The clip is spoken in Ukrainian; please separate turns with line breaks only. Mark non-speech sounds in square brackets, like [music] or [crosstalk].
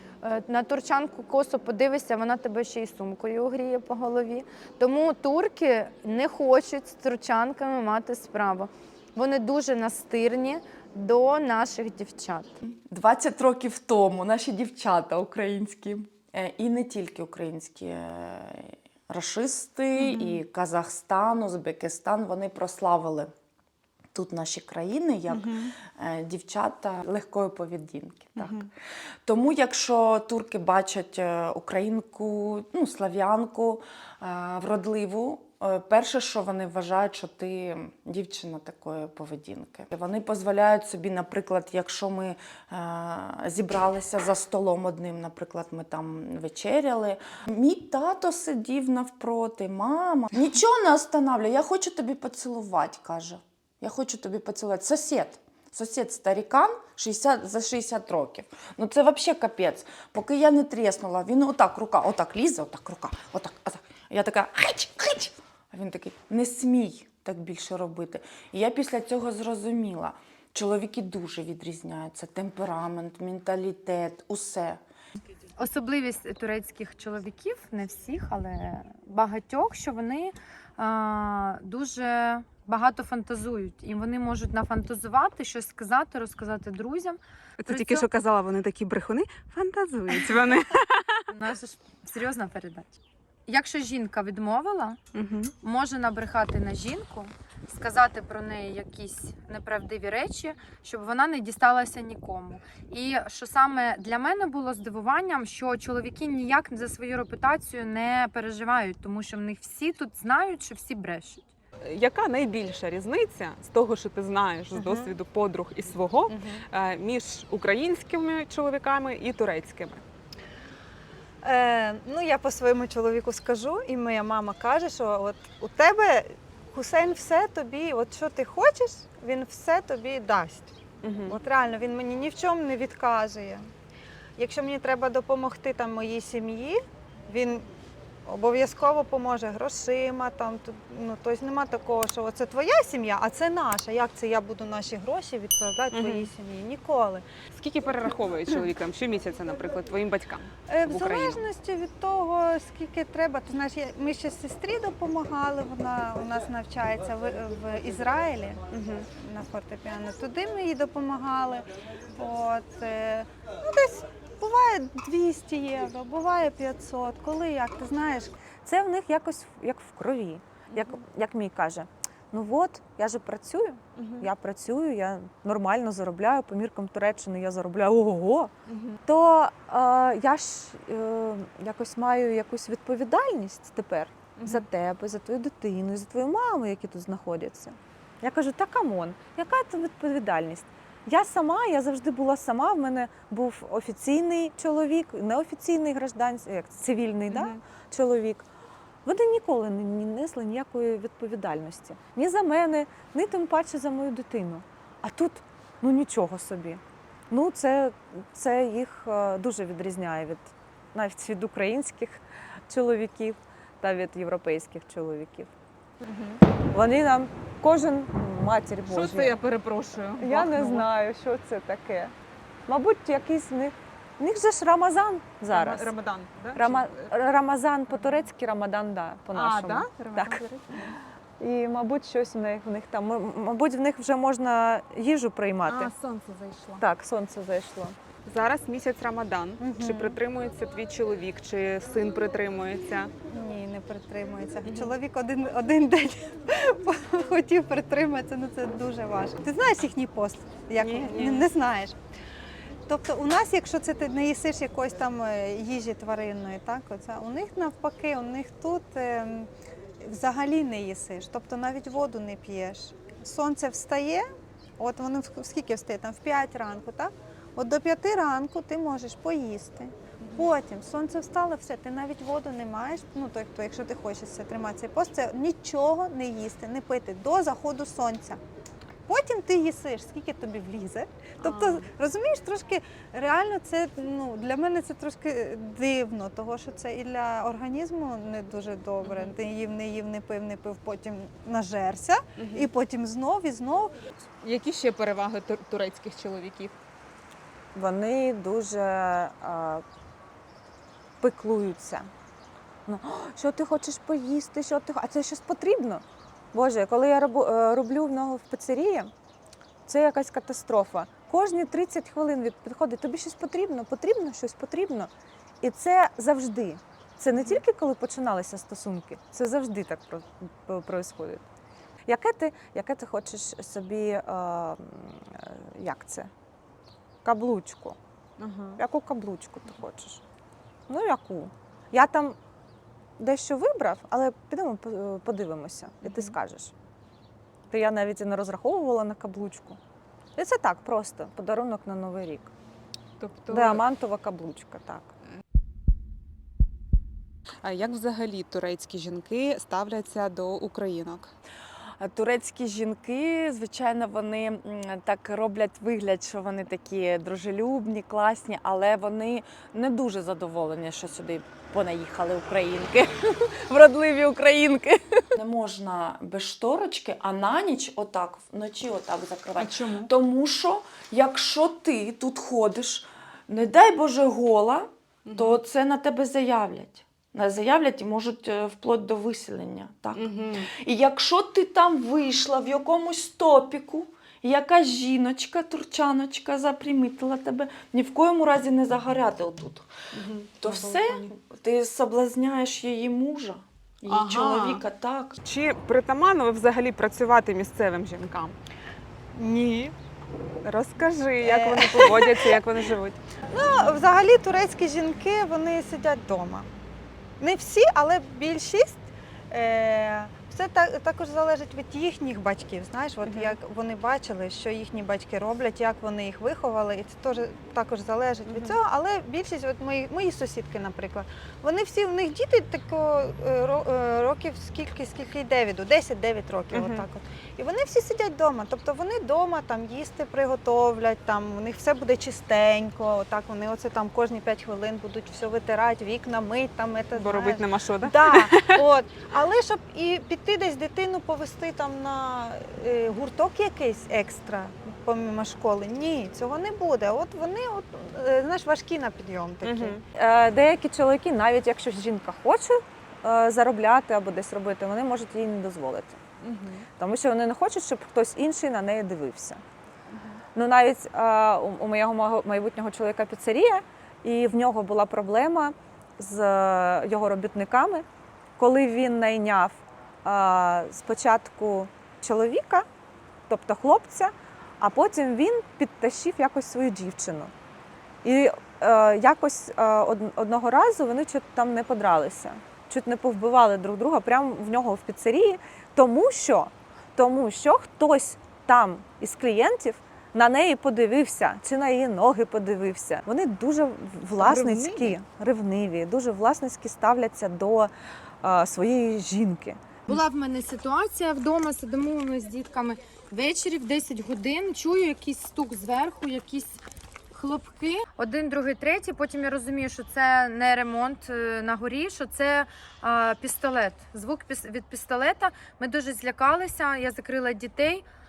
Е, На турчанку косо подивишся, вона тебе ще й сумкою огріє по голові. Тому турки не хочуть з турчанками мати справу. Вони дуже настирні до наших дівчат.
20 років тому наші дівчата українські, е, і не тільки українські, е, рашисти, і Казахстан, Узбекистан, вони прославили тут наші країни, як е, дівчата легкої поведінки. Так.
Мгм.
Тому, якщо турки бачать е, українку, ну, слав'янку, е, вродливу, перше, що вони вважають, що ти дівчина такої поведінки. Вони дозволяють собі, наприклад, якщо ми зібралися за столом одним, наприклад, ми там вечеряли. Мій тато сидів навпроти, мама нічого не останавливає, я хочу тобі поцілувати, каже. Я хочу тобі поцілувати. Сосед. Сусід старікан 60, за 60 років. Ну це взагалі капець. Поки я не тріснула, він отак рука, отак лізе, отак рука, отак, отак. Я така хич, хич. А він такий, не смій так більше робити. І я після цього зрозуміла, чоловіки дуже відрізняються. Темперамент, менталітет, усе.
Особливість турецьких чоловіків, не всіх, але багатьох, що вони а, дуже багато фантазують, і вони можуть нафантазувати, щось сказати, розказати друзям.
Це
При
тільки
цьому-
що казала, вони такі брехуни, фантазують вони.
У нас же ж серйозна передача. Якщо жінка відмовила,
Мгм.
може набрехати на жінку, сказати про неї якісь неправдиві речі, щоб вона не дісталася нікому. І що саме для мене було здивуванням, що чоловіки ніяк за свою репутацію не переживають, тому що в них всі тут знають, що всі брешуть.
Яка найбільша різниця з того, що ти знаєш з досвіду подруг і свого е, між українськими чоловіками і турецькими?
Е, ну, я по своєму чоловіку скажу, і моя мама каже, що от у тебе Хусейн все тобі, от що ти хочеш, він все тобі дасть.
Мгм.
От реально він мені ні в чому не відказує. Якщо мені треба допомогти там моїй сім'ї, він обов'язково поможе грошима. Там ну тобто нема такого, що це твоя сім'я, а це наша. Як це я буду наші гроші відправляти твоїй сім'ї? Ніколи.
Скільки перераховують чоловікам щомісяця, наприклад, твоїм батькам?
Е,
в
В залежності від того, скільки треба. Ти знаєш, ми ще сестрі допомагали. Вона у нас навчається в, в Ізраїлі на фортепіано. Туди ми їй допомагали. От е, ну десь буває 200 євро, буває 500. Коли як ти знаєш,
Це в них якось як в крові. Як, як мій каже, ну от, я же працюю, я працюю, я нормально заробляю, по міркам Туреччини я заробляю ого. То е, я ж е, якось маю якусь відповідальність тепер за тебе, за твою дитину, за твою маму, які тут знаходяться. Я кажу, та камон, яка це відповідальність? Я сама, я завжди була сама. В мене був офіційний чоловік, неофіційний гражданський, як цивільний да? чоловік. Вони ніколи не не несли ніякої відповідальності ні за мене, ні тим паче за мою дитину. А тут ну нічого собі. Ну, це, це їх е, дуже відрізняє від навіть від українських чоловіків та від європейських чоловіків. Вони нам кожен матір Божа.
Що це я перепрошую?
Я не знаю, що це таке. Мабуть, якийсь в них. В них же ж Рамазан зараз.
Рамадан, да?
Рама... Рамазан по-турецьки, Рамадан, да,
А,
по-нашому.
да? Рамадан,
Так. І, мабуть, щось в них, в них там. Мабуть, в них вже можна їжу приймати.
А, сонце зайшло.
Так, сонце зайшло.
Зараз місяць Рамадан. Чи притримується твій чоловік, чи син притримується?
Притримується. Чоловік один, один день [laughs] хотів притриматися, ну це дуже важко. Ти знаєш їхній пост? Як
Ні,
не,
ні.
не знаєш. Тобто у нас, якщо це ти не їсиш якоїсь там е, їжі тваринної, так оце у них навпаки, у них тут е, взагалі не їсиш, тобто навіть воду не п'єш. Сонце встає, от воно скільки встає? Там в 5 ранку, так? От до 5 ранку ти можеш поїсти. Потім сонце встало, все, ти навіть воду не маєш. Ну, то, то якщо ти хочеш тримати цей пост, це нічого не їсти, не пити до заходу сонця. Потім ти їсиш, скільки тобі влізе. Тобто,
А.
розумієш, трошки реально це ну для мене це трошки дивно, того що це і для організму не дуже добре.
Мгм.
Ти їв, не їв, не пив, не пив, потім нажерся,
Мгм.
і потім знов і знов.
Які ще переваги тур- турецьких чоловіків?
Вони дуже а, пеклуються. Ну, що ти хочеш поїсти? Що ти... А це щось потрібно? Боже, коли я е, роблю в нього в пиццерії, це якась катастрофа. Кожні 30 хвилин від підходить, тобі щось потрібно, потрібно, щось потрібно. І це завжди. Це не тільки коли починалися стосунки, це завжди так про- про- происходить. Яке ти, яке ти хочеш собі, е, е, як це? Каблучку.
Ага.
Яку каблучку ти хочеш? Ну, яку? Я там дещо вибрав, але підемо подивимося, і ти скажеш. То я навіть і не розраховувала на каблучку. І це так, просто подарунок на Новий рік.
Тобто,
Діамантова каблучка, так.
а як взагалі турецькі жінки ставляться до українок?
А Турецькі жінки, звичайно, вони так роблять вигляд, що вони такі дружелюбні, класні, але вони не дуже задоволені, що сюди понаїхали українки, [laughs] вродливі українки. Не можна без шторочки, а на ніч отак вночі отак закривати.
чому?
Тому що якщо ти тут ходиш, не дай Боже гола, то це на тебе заявлять. На- Заявлять і можуть е, вплоть до виселення. Так?
Угу.
І якщо ти там вийшла в якомусь топіку, і якась жіночка, турчаночка запримітила тебе, ні в коєму разі не загоряти отут, то все, ти соблазняєш її мужа, її
Ага.
чоловіка, так.
Чи притаманно взагалі працювати місцевим жінкам?
Ні.
Розкажи, як
Е.
вони поводяться, як вони живуть.
Ну, взагалі турецькі жінки вони сидять вдома. Не всі, але більшість. Це та- також залежить від їхніх батьків. Знаєш, от
Мгм.
як вони бачили, що їхні батьки роблять, як вони їх виховали, і це теж також залежить від цього. Але більшість, от мої, мої сусідки, наприклад, вони всі в них діти тако е, е, років скільки, скільки й Девіду, 10-9 років.
Мгм.
Отак от. І вони всі сидять вдома. Тобто вони вдома там їсти приготовлять, там у них все буде чистенько. Отак вони оце там кожні 5 хвилин будуть все витирати, вікна мить, там це,
Бо робити нема що, да?
Да, от. Але щоб і піти десь дитину повести там на е, гурток якийсь екстра, помимо школи, ні, цього не буде. От вони от, е, знаєш, важкі на підйом такі.
Е, Деякі чоловіки, навіть якщо жінка хоче заробляти або десь робити, вони можуть їй не дозволити.
Мгм.
Тому що вони не хочуть, щоб хтось інший на неї дивився. Ну навіть у, у моєго майбутнього чоловіка піцерія, і в нього була проблема з його робітниками, коли він найняв спочатку чоловіка, тобто хлопця, а потім він підтащив якось свою дівчину. І е, якось е, одного разу вони чуть там не подралися, чуть не повбивали друг друга прямо в нього в піцерії, тому що, тому що хтось там із клієнтів на неї подивився, чи на її ноги подивився. Вони дуже власницькі,
Ревниві?
ревниві, дуже власницькі ставляться до е, своєї жінки.
Була в мене ситуація вдома, сидимо ми з дітками ввечері в 10 годин, чую якийсь стук зверху, якісь хлопки. Один, другий, третій. Потім я розумію, що це не ремонт е, на горі, що це а, пістолет. Звук від пістолета. Ми дуже злякалися. Я закрила дітей.